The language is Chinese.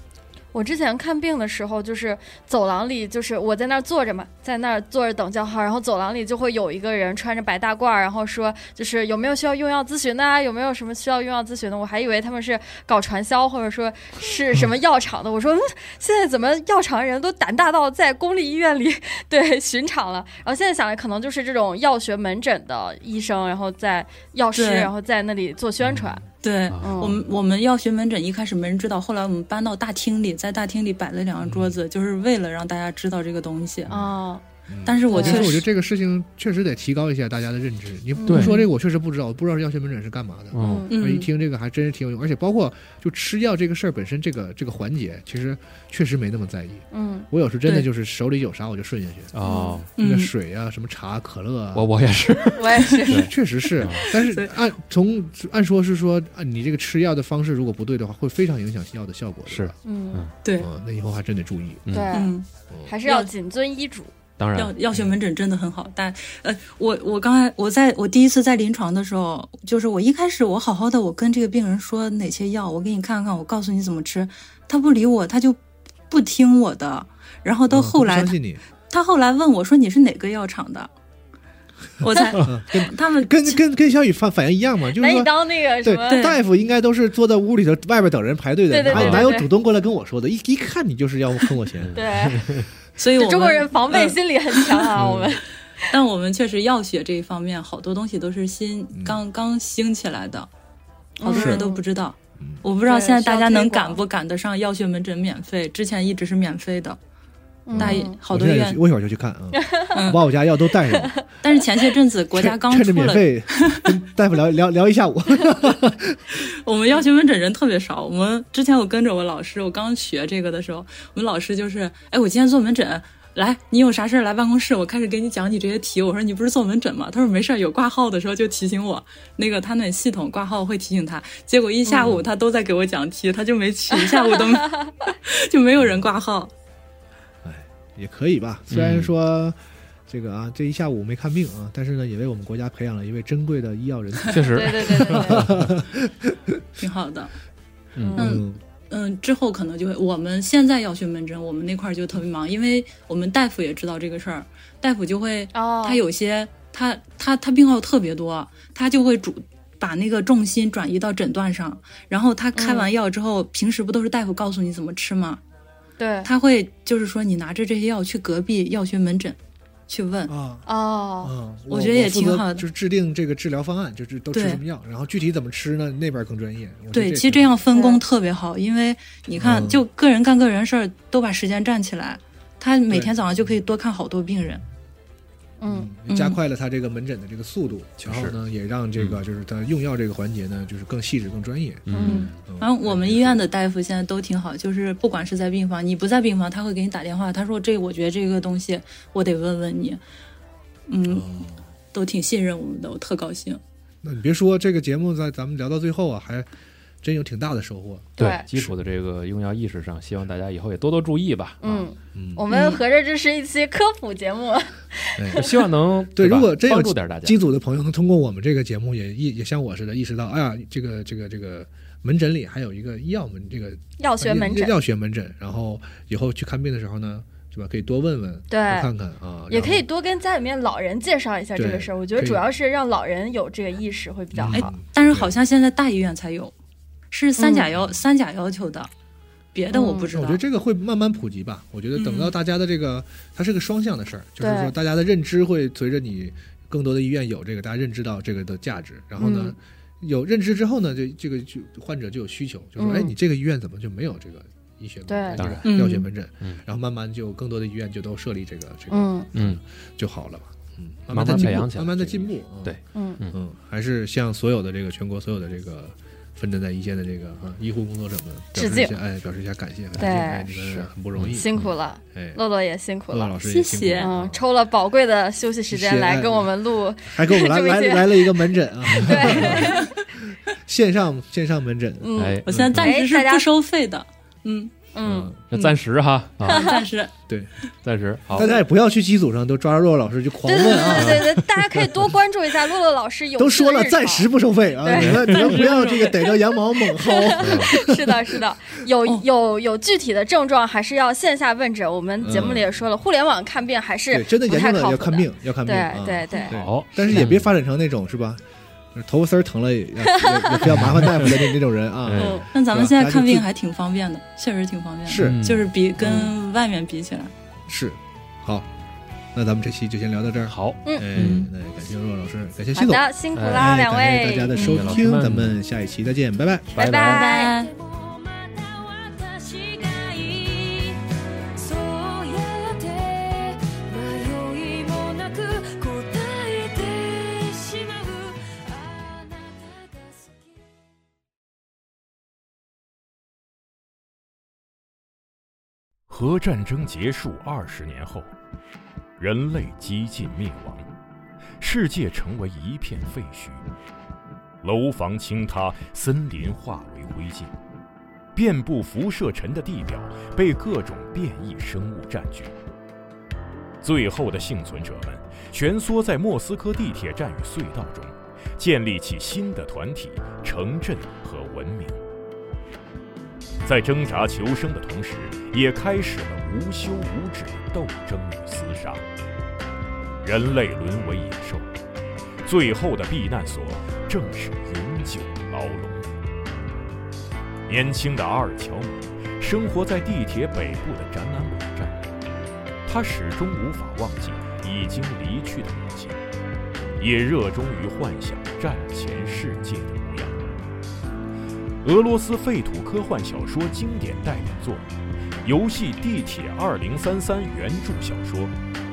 我之前看病的时候，就是走廊里，就是我在那儿坐着嘛，在那儿坐着等叫号，然后走廊里就会有一个人穿着白大褂儿，然后说就是有没有需要用药咨询的啊，有没有什么需要用药咨询的？我还以为他们是搞传销或者说是什么药厂的。我说、嗯、现在怎么药厂人都胆大到在公立医院里 对巡场了？然后现在想来，可能就是这种药学门诊的医生，然后在药师，对然后在那里做宣传。对啊嗯，我们我们药学门诊一开始没人知道，后来我们搬到大厅里，在大厅里摆了两张桌子，嗯就是为了让大家知道这个东西。哦，嗯但是我其实确我觉得实，这个事情确实得提高一下大家的认知。你嗯不对说这个，我确实不知道，我不知道药学门诊是干嘛的。嗯，我一嗯，听这个还真是挺有用，而且包括就吃药这个事儿本身，这个这个环节其实确实没那么在意。嗯，我有时真的对就是手里有啥我就顺下去，哦，那个嗯水啊、什么茶、可乐啊，我嗯我也是，嗯我也是。确实是。但是对按从按说是说，啊，你这个吃药的方式如果不对的话，会非常影响药的效果的。是吧嗯，对，嗯，那以后还真得注意。嗯对。嗯。还是要要谨遵医嘱。当药嗯然，药学门诊真的很好，但呃，我我刚才我在我第一次在临床的时候，就是我一开始我好好的，我跟这个病人说哪些药，我给你看看，我告诉你怎么吃，他不理我，他就不听我的，然后到嗯后来不他、相信你，他后来问我说你是哪个药厂的，我才他们嗯跟跟跟小雨反反应一样嘛，就是难以说。当那个什对么，对大夫应该都是坐在屋里头，外边等人排队的，对对哪对哪有对主动过来跟我说的？一一看你就是要坑我钱。对，所以我就们中国人防备嗯心理很强啊。我们 但我们确实药学这一方面，好多东西都是新嗯刚刚兴起来的，好多人都不知道。嗯我不知道对现在大家能需要推广赶不赶得上药学门诊免费，之前一直是免费的，大嗯好我多现在就院去，。我一会儿就去看啊，嗯我 把我家药都带上了。但是前些阵子 国家趁刚趁着出免了，费跟大夫聊聊聊一下午。 我们药学门诊人特别少。我们之前我跟着我老师，我刚学这个的时候，我们老师就是，哎，我今天做门诊。来，你有啥事儿来办公室，我开始给你哎讲你这些题。我说你不是做门诊吗？他说没事儿，有挂号的时候就提醒我。那个他那系统挂号会提醒他。结果一下午他都在给我讲题，他就没去，一下午都没就没有人挂号。也可以吧。虽嗯然说这个啊，这一下午没看病啊，但是呢，也为我们国家培养了一位珍贵的医药人才。确实对，对对 对对，挺好的。嗯嗯，嗯，之后可能就会，我们现在要学门诊，我们那块儿就特别忙，因为我们大夫也知道这个事儿，大夫就会哦，他有些他他他病号特别多，他就会主把那个重心转移到诊断上，然后他开完药之后，平时不都是大夫告诉你怎么吃吗？对他会就是说你拿着这些药去隔壁药学门诊去问，啊。哦，嗯，我觉得也负责挺好的就是制定这个治疗方案，就是都吃对什么药，然后具体怎么吃呢？那边更专业。我觉得对，也其挺实这样分对工特别好，因为你看，嗯就个人干个人事儿，都把时间占起来，他每对天早上就可以多看好多病人。嗯，嗯加快了他这个门诊的这个速度，然后实呢，也让这嗯个就是他用药这个环节呢，就是更细致、更专业。嗯，嗯反正我们医院的大夫现在都挺好，就是不管是在病房，你不在病房，他会给你打电话，他说这我觉得这个东西我得问问你，哦嗯，都挺信任我们的，我特高兴。那你别说这个节目在咱们聊到最后啊，还真有挺大的收获。对，基础的这个用药意识上，希望大家以后也多多注意吧。啊，嗯，嗯，我们合着这是一期科普节 目，啊就希望能 对，吧如果真有帮助点大家机，组的朋友能通过我们这个节目也意也像我似的意识到，哎呀，这个这个这个门诊里还有一个医药门这个药学门诊，药学门诊，然后以后去看病的时候呢，是吧？可以多问问，对多看看啊，也可然以后。多跟家里面老人介绍一下这个对事儿。我觉得可以主要是让老人有这个意识会比较嗯哎好。，但是好像现在大医院才有，是三甲要、三甲要求的，别的我不知那嗯哦道。我觉得这个会慢慢普及吧。我觉得等到嗯大家的这个，它是个双向的事儿，就是对说大家的认知会随着你更多的医院有这个，大家认知到这个的价值，然后呢。嗯有认知之后呢，这这个就患者就有需求，就说：“嗯哎，你这个医院怎么就没有这个医学门对诊、这个嗯药学门诊？”嗯然后慢慢就更多的医院就都设立这个这个嗯嗯，就好了嘛。嗯，慢慢的慢进培步养，起来慢慢的这个进步。嗯对嗯嗯，还是向所有的这个全国所有的这个奋战在一线的这个啊医护工作者们表示致一敬下，哎，表示一下感谢，感谢，对哎，你是们很不容易，辛苦了，哎，洛洛也辛苦乐乐了。老师谢也辛苦谢了嗯啊，，抽了宝贵的休息时谢间谢来哎跟我们 录，还给我 们来这么一来些来了一个门诊啊，对，线上线上门诊，嗯哎我，现在暂时哎大是家不收费的，哎嗯，嗯，那暂时哈，啊，暂时 对，暂时好大，家也不要去机组上都抓着洛老师就狂对对问啊，对对对，大家可以多关注一下洛洛老师有都说了趣的日常暂时不收费啊，对你们你们不要这个逮着羊毛猛 薅，是的，是的，有有有具体的症状，还是要线下问诊。我们节目里也说了，互联网看病还是对，真的不严太重了靠要谱看的。病，要看病啊对，对对，对好，嗯但是也别发展成那种是吧，就是头发丝儿疼了也要也也非要麻烦大夫的那那种人啊，嗯 嗯，但咱们对现啊在看病大还挺方便的，确实挺方便的，是嗯就是比跟外面比起来，是，好，那咱们这期就先聊到这儿。好，哎嗯，那感谢若老师，感谢好辛总，的，辛苦哎啦，哎两感谢大家位，的收嗯老师听，们咱们下一期再见，拜拜。拜拜。拜拜。でもまた私がいいそうやって迷いもなく答えてしまうあなたが好き核战争结束二十年后，人类几近灭亡，世界成为一片废墟，楼房倾塌，森林化为灰烬，遍布辐射尘的地表被各种变异生物占据。最后的幸存者们蜷缩在莫斯科地铁站与隧道中，建立起新的团体、城镇和文明。在挣扎求生的同时，也开始了无休无止的斗争与厮杀。人类沦为野兽，最后的避难所正是永久牢笼。年轻的阿尔乔姆生活在地铁北部的展览网站，他始终无法忘记已经离去的母亲，也热衷于幻想战前世界的模样。俄罗斯废土科幻小说经典代表作，游戏《地铁二零三三》原著小说，